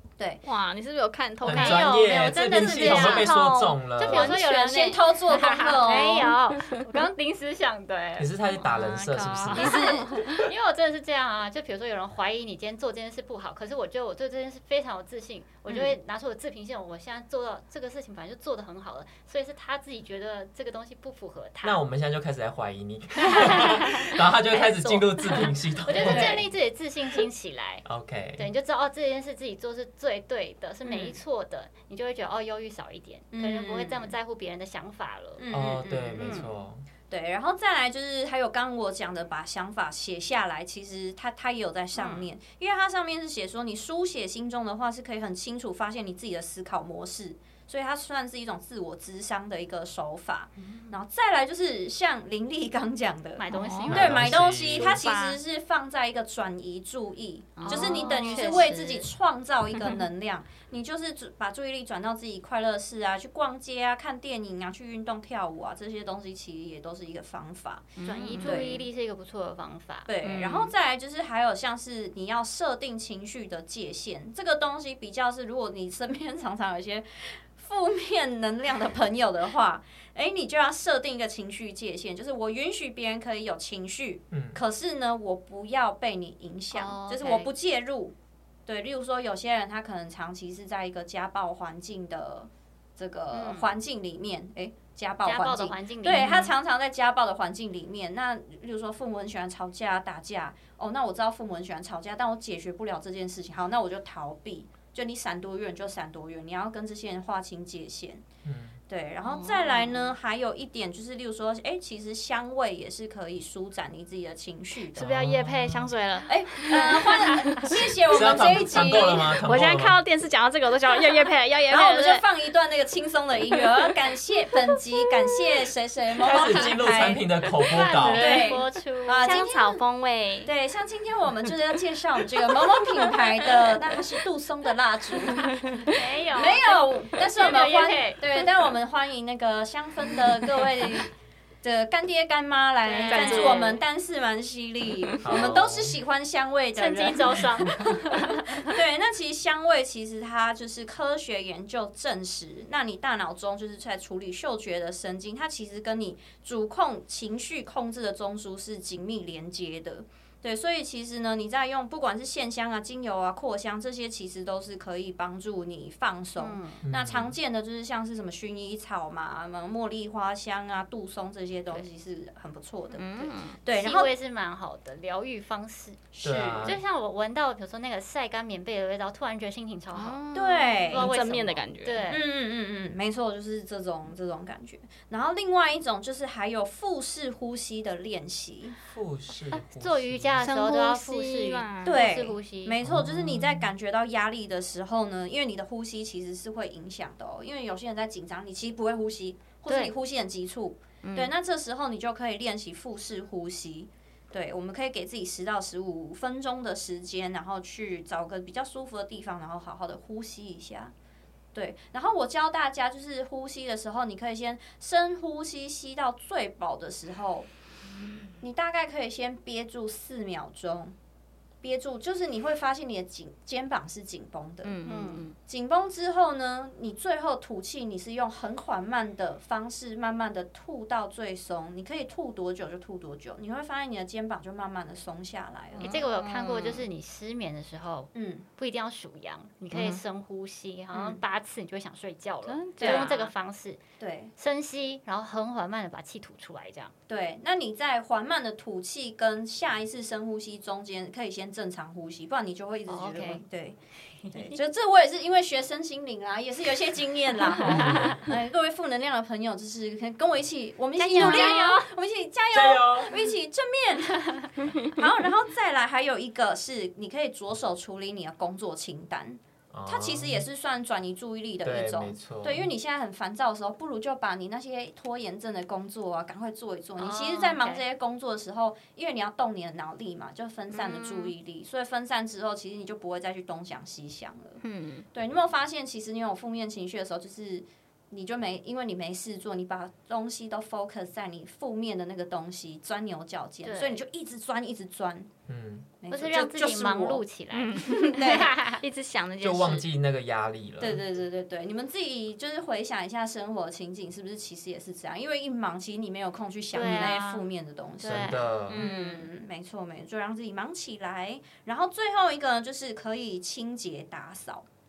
对，哇，你是不是有看偷很看？专没有没业，有这真的边是系统这都样被说中了。就比如说有人哎先偷做功课 哦，没有，我刚刚临时想的欸你是他去打人设是不 Oh 是因 my？为我真的是这样啊，就比如说有人怀疑你今天做这件事不好，可是我觉得我对这件事非常有自信，嗯我就会拿出我的自评线，我现在做到这个事情，反正就做得很好了，所以是他自己觉得这个东西不符合他。那我们现在就开始来怀疑你， 然后他就会开始进入自评系统我。觉得是对建立自己的自信心起来， OK，对，你就知道哦，这件事自己做是最对的，是没错的，你就会觉得哦，忧郁少一点，可嗯能就不会这么在乎别人的想法了。嗯哦，嗯对，嗯没错，对，然后再来就是还有刚刚我讲的，把想法写下来，其实它它也有在上面，因为它上面是写说你书写心中的话，是可以很清楚发现你自己的思考模式，所以它算是一种自我智商的一个手法。然后再来就是像林立刚讲的。 买东西哦嘛，对，买买东东西西，它出其发实是放在一个转移注意，就是你等于哦确是为实自己创造一个能 量，你就是只把注意力转到自己快乐的事啊，去逛街啊、看电影啊、去运动、跳舞啊，这些东西其实也都是一个方法。转移嗯注意力是一个不错的方法。对，然后再来就是还有像是你要设定情绪的界限，这个东西比较是，如果你身边常常有一些负面能量的朋友的话，哎，你就要设定一个情绪界限，就是我允许别人可以有情绪，嗯可是呢，我不要被你影响，哦就是 OK 我不介入。对，例如说有些人他可能长期是在一个家暴环境的这个嗯环境里面，哎、家暴家暴环的境。环境里对面，他常常在家暴的环境里面，那例如说父母很喜欢吵架、打架，哦，那我知道父母很喜欢吵架，但我解决不了这件事情，好，那我就逃避，就你闪多远就闪多远，你要跟这些人划清界限。嗯，对，然后再来呢，还有一点就是，例如说，哎、其实香味也是可以舒展你自己的情绪是的不。是要夜配香水了？哎、呃，换谢谢我是要们这一团集，团购了吗？我现在看到到电视讲到这个，我都想要夜配，要夜配。然后我们就对不对放一段那个轻松的音乐。我要感谢本集，感谢谁谁某某开始 进品入产牌。品的口播稿范，对围播出，啊今香天草风味，对，像今天我们就是要介绍我们这个某某品牌 的，那它是杜松的蜡烛，没有没有，但是我们没有业欢配对，但我们欢迎那个香氛的各位的干爹干妈来对赞助我们单四蛮犀利，好我们都是喜欢香味的趁机人。走爽，对，那其实香味其实它就是科学研究证实，那你大脑中就是在处理嗅觉的神经，它其实跟你主控情绪控制的中枢是紧密连接的。对，所以其实呢，你在用不管是线香啊、精油啊、扩香这些，其实都是可以帮助你放松。嗯那常见的就是像是什么薰衣草嘛、什么茉莉花香啊、杜松这些东西是很不错的。嗯，对，然气后味是蛮好的疗愈方式，是对啊就像我闻到，比如说那个晒干棉被的味道，突然觉得心情超好。哦对不知道为什么正面的感觉。对，嗯嗯嗯嗯，没错，就是这种这种感觉。然后另外一种就是还有腹式呼吸的练习，啊复式做瑜伽的时深候都要呼腹式吸嘛，对腹式呼吸，哦没错，就是你在感觉到压力的时候呢，因为你的呼吸其实是会影响的哦。因为有些人在紧张，你其实不会呼吸，或者对你呼吸很急促，嗯对，那这时候你就可以练习腹式呼吸。对，我们可以给自己十到十五分钟的时间，然后去找个比较舒服的地方，然后好好的呼吸一下。对，然后我教大家，就是呼吸的时候，你可以先深呼吸，吸到最饱的时候，你大概可以先憋住四秒钟，憋住，就是你会发现你的颈肩膀是紧绷的，嗯嗯紧绷之后呢，你最后吐气，你是用很缓慢的方式，慢慢的吐到最松，你可以吐多久就吐多久，你会发现你的肩膀就慢慢的松下来了。诶这个我有看过，就是你失眠的时候，哦嗯，不一定要数羊，你可以深呼吸，好像八次你就会想睡觉了真，就假用这个方式对深吸，然后很缓慢的把气吐出来，这样。对，那你在缓慢的吐气跟下一次深呼吸中间，可以先正常呼吸，不然你就会一直觉得、哦，OK 对。对， 就这我也是因为学身心灵啦，也是有一些经验啦。 吼哎，各位负能量的朋友，就是跟跟我一起，我们一起加油努力，加油我们一起加油，加油，一起正面。 好，然后再来还有一个是，你可以着手处理你的工作清单，它其哦实也是算转移注意力的一对，没种。错，对，因为你现在很烦躁的时候，不如就把你那些拖延症的工作啊，赶快做一做。你其实，在忙哦这，OK 些工作的时候，因为你要动你的脑力嘛，就分散了嗯注意力，所以分散之后，其实你就不会再去东想西想了。嗯，对，你有没有发现，其实你有负面情绪的时候，就是你就没，因为你没事做，你把东西都 focus 在你负面的那个东西，钻牛角尖，对所以你就一直钻，一直钻，嗯，没或错是让就自就己是忙我碌起来， 对一直想那件事，就忘记那个压力了。对对对对对，你们自己就是回想一下生活情景，是不是其实也是这样？因为一忙，其实你没有空去想你对那啊些负面的东西。真的，对嗯，没错没错，就让自己忙起来。然后最后一个呢，就是可以清洁打扫。